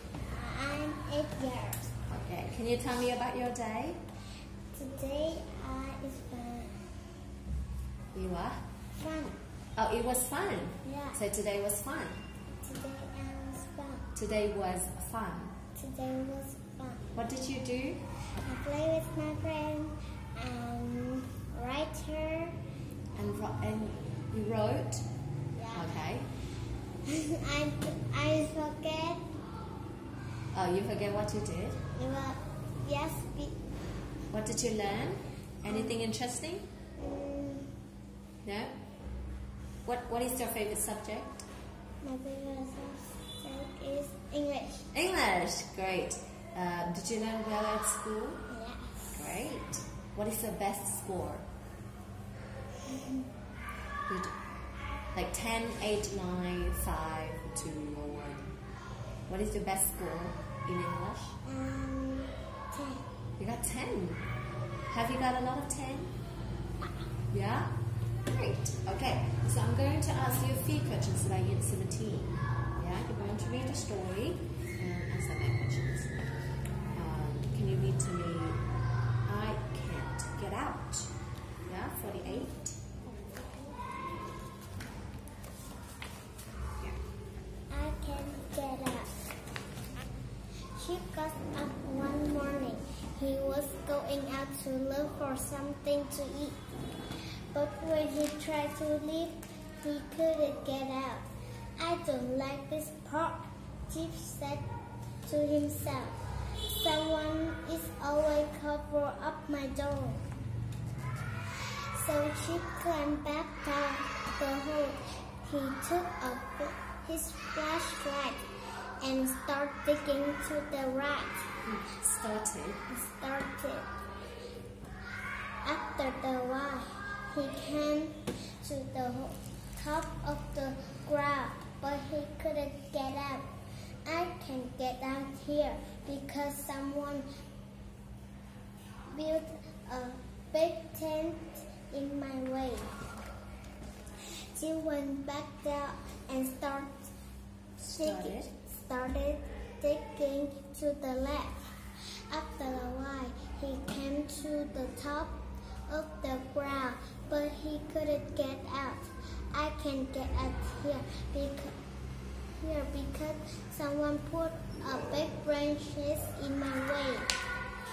I'm eight years. Okay. Can you tell me about your day? Today uh, is fun. You are? Fun. Oh, it was fun. Yeah. So today was fun. Today was fun. Today was fun. Today was fun. What did you do? I play with my friend and write her. And and you wrote. Yeah. Okay. I I forget. Oh, you forget what you did. But yes, be, What did you learn? Anything interesting? um, No. What What is your favorite subject? my favorite subject is English. English. Great. Uh, did you learn well at school? Yes. Great. What is your best score? Good. Like 10, 8, 9, 5, 2, or 1. What is your best score in English? Um, ten. You got 10. Have you got a lot of 10? Yeah? Great. Okay, so I'm going to ask you a few questions about Unit 17. Yeah, you're going to read a story and answer my questions. Um, can you read to me? I can't get out. Yeah, 48. I can get up. She got up one morning. He was going out to look for something to eat. But when he tried to leave, he couldn't get out. I don't like this park, Chip said to himself. Someone is always cover up my door. So Chip climbed back down the hole. He took up his flashlight and start digging to the right. Started. Started. After the while, he came to the top of the ground, but he couldn't get out. I can get out here because someone built a big tent in my way. She went back down and started Started? started digging to the left. After a while, he came to the top of the ground, but he couldn't get out. I can get out here because here because someone put a big branches in my way.